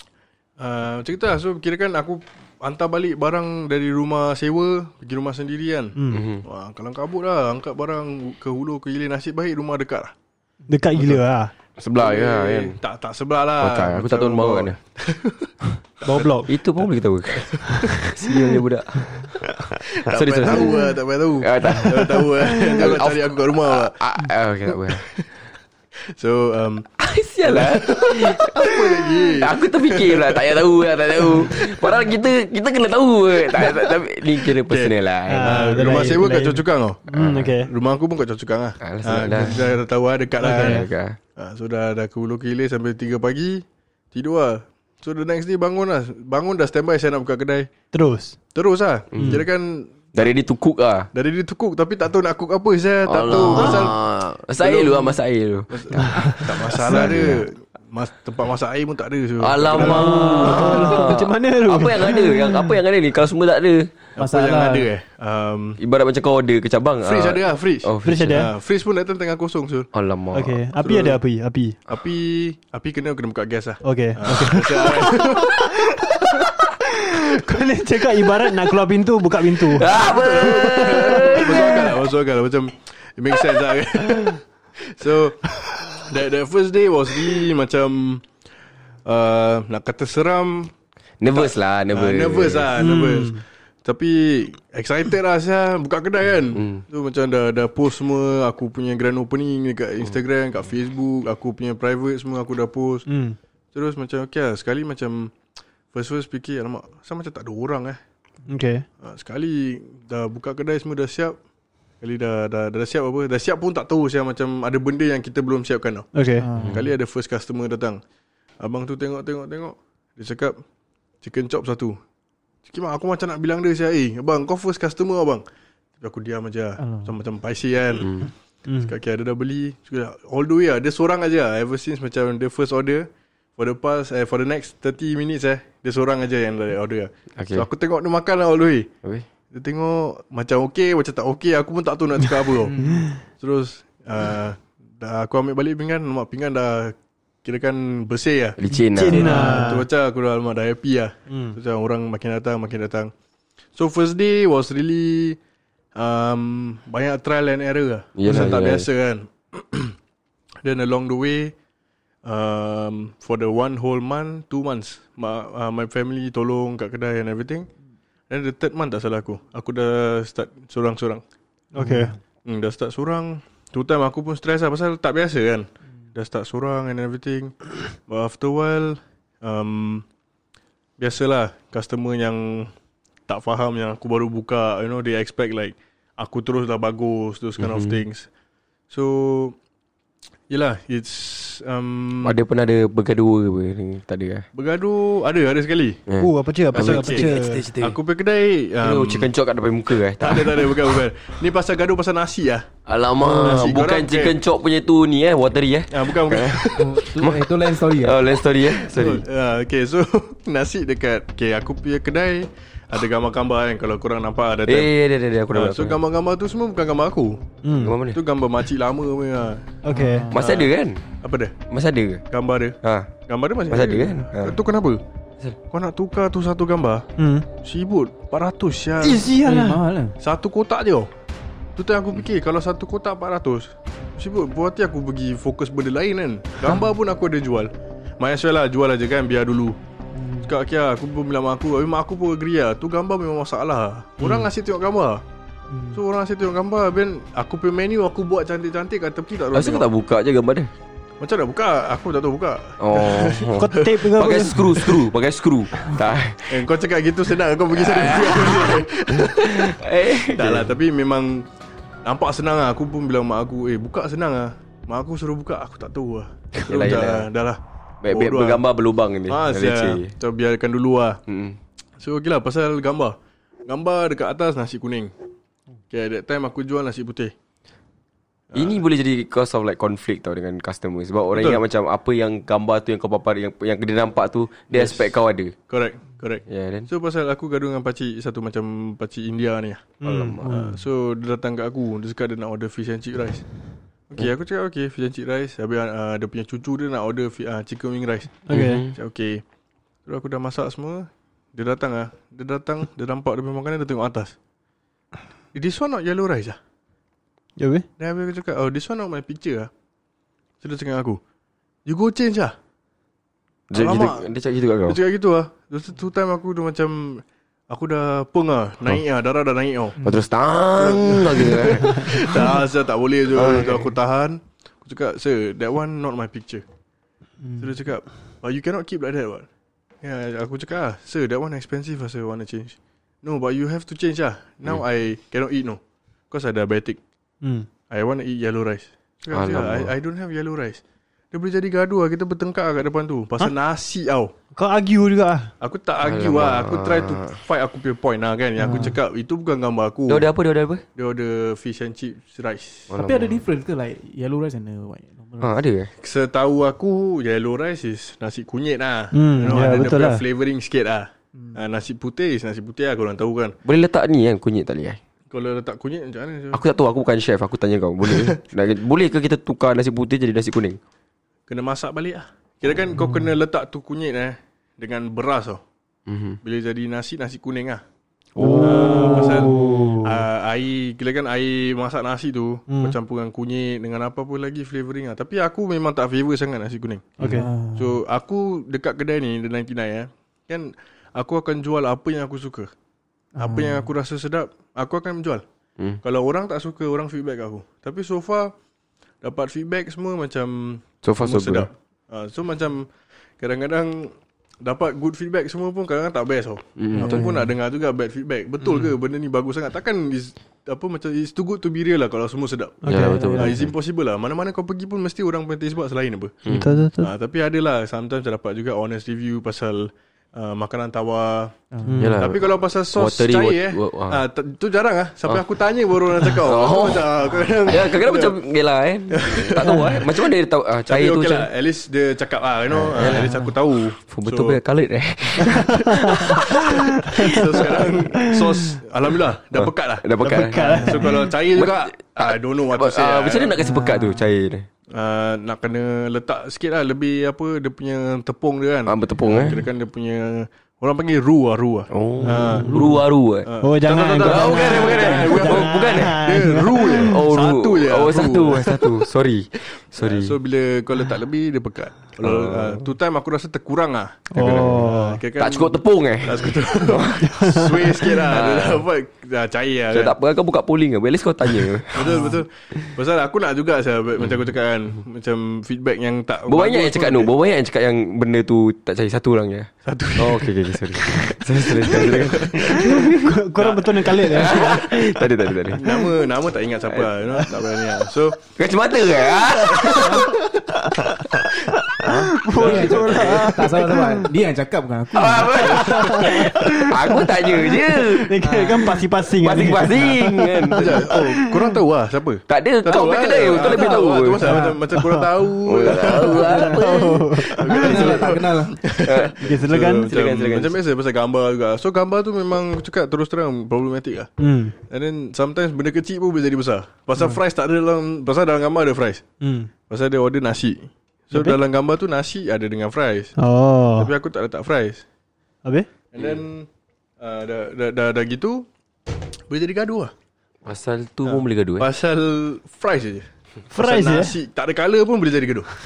uh, macam kita lah. So kira kan aku hantar balik barang dari rumah sewa pergi rumah sendiri kan. Mhm. Wah, kalau kabut lah angkat barang ke hulu ke hilir nasib baik rumah dekat lah. Eh, Dekat gila lah. Sebelah ya kan. Tak tak sebelah lah. Oh, tak, aku tak tahu Macam nama orang kau- dia. Bawah blok. Itu pun boleh tahu. Sial dia budak. Tak Sorry, payah sorry, tahu sorry. lah, tak payah tahu. Ah, tak. Tak payah tahu lah. Dia nak Off- cari aku kat rumah lah. Ah, ah, okay, tak apa. So um, Sialah Apa lagi lah. Aku terfikir lah Tak payah tahu lah Tak tahu Padahal kita Kita kena tahu eh. tak, tak, Tapi Ni kira personal lah Ah, uh, dia Rumah lain, sewa dia kat lain. Choa Chu Kang tau Hmm, okay. Eh? Rumah aku pun kat Choa Chu Kang lah Ah, lah, Ah, senang dah. Dah dah tahu lah Dekat lah kan Ah, kak. Ah, So dah, dah ke Ulu Kilir Sampai 3 pagi Tidur lah So the next day bangun lah Bangun dah standby Saya nak buka kedai Terus Terus lah Hmm. Kira kan Dah ready to cook lah Dari dia tukuk Tapi tak tahu nak cook apa Saya tak tahu Pasal Masail tu lah Masail tu Tak masalah dia Mas, Tempat masak air pun tak ada so. Alamak Macam mana tu Apa yang ada yang, Apa yang ada ni Kalau semua tak ada Apa yang Masalah. ada eh um, Ibarat macam kau order ke cabang Fridge ah. ada lah Fridge Oh Fridge ada. Ah, Fridge pun datang tengah kosong so. Alamak Okay Api ada api Api Api Api kena kena buka gas lah Okay okay. Kau ni cakap ibarat nak keluar pintu Buka pintu Apa Masuk akal lah Masuk akal lah Macam It makes sense lah So That, that first day was really Macam uh, Nak kata seram Nervous lah uh, Nervous Nervous lah Nervous Tapi Excited lah saya Buka kedai kan Tu macam dah, dah post semua Aku punya grand opening Dekat Instagram Kat Facebook Aku punya private semua Aku dah post Hmm. Terus macam Okay lah Sekali macam First-first fikir Alamak Saya macam tak ada orang eh Okay Ha, sekali dah buka kedai semua dah siap. Sekali dah, dah, dah, dah siap apa. Dah siap pun tak tahu saya macam ada benda yang kita belum siapkan tau. Okay Hmm. Kali ada first customer datang. Abang tu tengok tengok tengok. Dia cakap chicken chop satu. Cik Mak, aku macam nak bilang dia saya, "Eh, abang, kau first customer abang." Tapi aku diam aja. Macam macam paisi kan. Hmm. Cakap okay, dia dah beli. Cakap, all the way lah. Dia seorang aja. Ever since macam dia first order for the past eh, for the next 30 minutes eh, dia seorang aja yang order. Okay. Okay. So aku tengok dia makan lah all the way. Habis? Dia tengok macam okey, macam tak okey. Aku pun tak tahu nak cakap apa tau. Terus uh, dah aku ambil balik pinggan, lemak pinggan dah kirakan bersih lah. Licin lah Licin lah. Ah, tu macam aku dah alamak dah happy lah. Hmm. Macam orang makin datang, makin datang. So first day was really um, banyak trial and error lah. Yelah, Pasal tak yelah. biasa kan. Then along the way, um, for the one whole month, two months, ma, uh, my family tolong kat kedai and everything. Then the third month tak salah aku. Aku dah start seorang-seorang. Okay Hmm, dah start seorang Tu time aku pun stress lah Pasal tak biasa kan Dah start seorang and everything But after a while um, Biasalah Customer yang Tak faham Yang aku baru buka You know They expect like Aku terus dah bagus Those kind mm-hmm. of things So Yelah It's um, Ada pernah ada bergaduh ke apa Tak ada lah Eh. Bergaduh Ada ada sekali Oh apa cia Apa Pasal cia Apa cik- cia Aku pergi kedai Kau um, chicken chop kat depan muka eh Tak ada tak ada Bukan bukan Ni pasal gaduh pasal nasi lah Alamak Nasi Bukan goreng, chicken eh. chop punya tu ni eh Watery eh ah, Bukan bukan tu, eh, tu lain story lah Ya. Oh lain story eh Sorry Uh, okay so Nasi dekat Okay aku punya kedai Ada gambar-gambar kan Kalau korang nampak ada Eh eh eh, eh eh, Aku dah uh, buat So gambar-gambar tu semua Bukan gambar aku Hmm. Gambar mana? Itu gambar makcik lama punya ah. Okay Masih ada kan? Apa dia? Masih ada ke? Gambar dia Ha. Gambar dia masih Masih ada kan? Ha. Itu kenapa? Kau nak tukar tu satu gambar Hmm Sibut 400 ya. Eh sial lah Ah. Mahal lah Satu kotak je tau. Tu time aku fikir Kalau satu kotak 400 Sibuk Berarti aku pergi fokus benda lain kan Gambar pun aku ada jual Might as well lah Jual aja kan Biar dulu Cakap okay lah Aku pun bilang mak aku Tapi mak aku pun agree lah Tu gambar memang masalah Orang asyik tengok gambar So orang asyik tengok gambar Ben Aku punya menu Aku buat cantik-cantik Kat tepi tak ada orang Asal kau tak tengok buka je gambar dia? Macam dah buka Aku tak tahu buka Oh Kau tape ke apa Pakai skru skru Pakai skru Tak Eh kau cakap gitu Senang kau pergi sana Eh Tak lah Tapi memang Nampak senang lah Aku pun bilang mak aku Eh buka senang lah Mak aku suruh buka Aku tak tahu lah So, Yelah, dah, yelah. dah lah Baik-baik bergambar berlubang ni Mas ya So biarkan dulu lah Hmm. So okey lah pasal gambar Gambar dekat atas nasi kuning Okay that time aku jual nasi putih Ini boleh jadi cause of like conflict tau dengan customer sebab Ah. orang Betul. ingat macam apa yang gambar tu yang kau papar yang yang dia nampak tu dia yes. expect kau ada. Correct Correct Ya yeah, then. So pasal aku gaduh dengan pakcik Satu macam pakcik India ni lah Hmm. Alamak. Ah, So dia datang kat aku Dia cakap dia nak order fish and chip rice Hmm. Okay aku cakap okay Fish and chip rice Habis uh, dia punya cucu dia nak order fi- uh, Chicken wing rice Hmm. Okay Mm-hmm. Cakap okay Terus aku dah masak semua Dia datang lah Dia datang Dia nampak dia punya makanan Dia tengok atas "Eh, This one not yellow rice lah Ya weh Dan habis aku cakap Oh this one not my picture lah So dia cakap dengan aku You go change lah Dia, dia, Alamak. dia cakap gitu kat kau. Dia cakap gitu lah Lepas tu two time aku dah macam Aku dah peng lah Naik lah Darah dah naik tau Kau terus tang lagi. kan? Tak asal tak boleh tu so, Aku tahan Aku Aku cakap Sir that one not my picture hmm. So dia cakap But you cannot keep like that what Yeah aku cakap ah, Sir that one expensive lah sir want to change No but you have to change lah Now hmm. I cannot eat no Cause I diabetic Hmm. I want to eat yellow rice Cakap dia Alamak. I, I don't have yellow rice Dia boleh jadi gaduh lah Kita bertengkar lah kat depan tu Pasal ha? nasi tau Kau argue juga ah. Aku tak argue Alamak. lah Aku try to fight aku punya point lah kan Yang aku cakap Itu bukan gambar aku Dia order apa? Dia order apa? Dia order fish and chips rice Tapi ada difference ke like yellow rice and uh, white normal Ha, ada eh? Setahu aku Yellow rice is Nasi kunyit lah Hmm, and ya, then betul dia punya lah. Flavouring sikit lah Ah, Nasi putih is Nasi putih lah Korang tahu kan Boleh letak ni kan kunyit tak boleh eh? Kalau letak kunyit macam mana Aku tak tahu, aku bukan chef. Aku tanya kau. Boleh Nak- boleh ke kita tukar nasi putih jadi nasi kuning? Kena masak balik lah Kira kan kau kena letak tu kunyit eh Dengan beras tau Mhm. Bila jadi nasi Nasi kuning lah Oh. pasal uh, air Kira kan air masak nasi tu hmm. Bercampur dengan kunyit Dengan apa pun lagi Flavouring lah Tapi aku memang tak favour sangat Nasi kuning Okay. Ah. So aku dekat kedai ni The 99 eh Kan aku akan jual apa yang aku suka Apa yang aku rasa sedap Aku akan jual Hmm. Kalau orang tak suka Orang feedback aku Tapi so far Dapat feedback semua macam So far Semua so good. eh? sedap uh, So macam Kadang-kadang Dapat good feedback semua pun Kadang-kadang tak best tau Hmm. mm. Aku pun nak dengar juga bad feedback Betul mm. ke benda ni bagus sangat Takkan is, apa macam It's too good to be real lah Kalau semua sedap Okay. Ya, Uh, betul. betul. Hmm. it's impossible lah Mana-mana kau pergi pun Mesti orang punya taste buat selain apa Betul betul, betul. Ah, tapi ada lah Sometimes saya dapat juga Honest review pasal uh, Makanan tawar Ah. Yalah. Tapi kalau pasal sos Watery, cair wat- eh wa- ah. ah, t- Itu jarang lah Sampai aku tanya baru orang cakap Aku macam ah, kadang- Ya, kadang-kadang macam Yelah eh Tak tahu eh Macam mana dia tahu ah, Tapi Cair tu okay macam lah At least dia cakap lah You know ah, At least aku tahu Fuh, Betul punya colored eh So sekarang Sos Alhamdulillah Dah pekat lah Dah pekat, eh. lah So kalau cair juga I don't know what to say lah. Ah, Macam mana nak kasi pekat tu Cair ni Ah, Nak kena letak sikit lah Lebih apa Dia punya tepung dia Ah, kan Bertepung eh Kira kan dia punya Orang panggil roux lah Roux lah Oh Ruaru eh Oh jangan. tak, tak, tak. kau jangan. Ah, Bukan, eh, bukan, bukan. Oh, bukan eh Dia roux je Oh, ru- Kan? Satu je Oh roux. satu eh, Satu Sorry Sorry Oh. So bila kau letak lebih Dia pekat Kalau uh, Two time aku rasa terkurang lah Oh. Tak cukup tepung eh Tak kan? Ah, cukup tepung Sway sikit lah Dia dah dapat Dah cair lah Saya kan tak apa Kau buka polling ke At least kau tanya Betul betul Pasal aku nak juga saya, Macam aku cakap kan Macam feedback yang tak Berbanyak yang bagus cakap pun no Berbanyak yang cakap yang Benda tu tak cair Satu orang je Satu Oh okay, okay, okay sorry Sorry sorry sorry, sorry. Kor- Korang betul dengan kalit eh. Tak ada tak ada tak ada Nama nama tak ingat siapa lah, you know, Tak berani lah So Kacamata ke ah? lah. Eh, Tak salah-salah Dia yang cakap bukan aku Apa? Aku tanya je Dia kira Ah. kan pasing-pasing. kan. Pasing-pasing kan sekejap. Oh korang tahu lah siapa Tak ada Kau lah. pergi Oh, kedai Kau Ah, lebih tahu Ah. Oh, lah. Tu pasal macam, macam korang tahu lah. Tak tahu lah, apa Tak kenal lah Tak kenal lah So, Okay silakan. Silakan, macam, silakan. Macam biasa pasal gambar juga So gambar tu memang aku Cakap terus terang Problematik lah Hmm. And then sometimes Benda kecil pun boleh jadi besar Pasal fries tak ada dalam Pasal dalam gambar ada fries Hmm. Pasal dia order nasi So Habis? dalam gambar tu Nasi ada dengan fries Oh. Tapi aku tak letak fries Habis? And then uh, dah, dah, dah, dah gitu Boleh jadi gaduh lah Pasal tu pun boleh gaduh eh Pasal fries je Fries Pasal Oh, je? eh? nasi Tak ada colour pun boleh jadi gaduh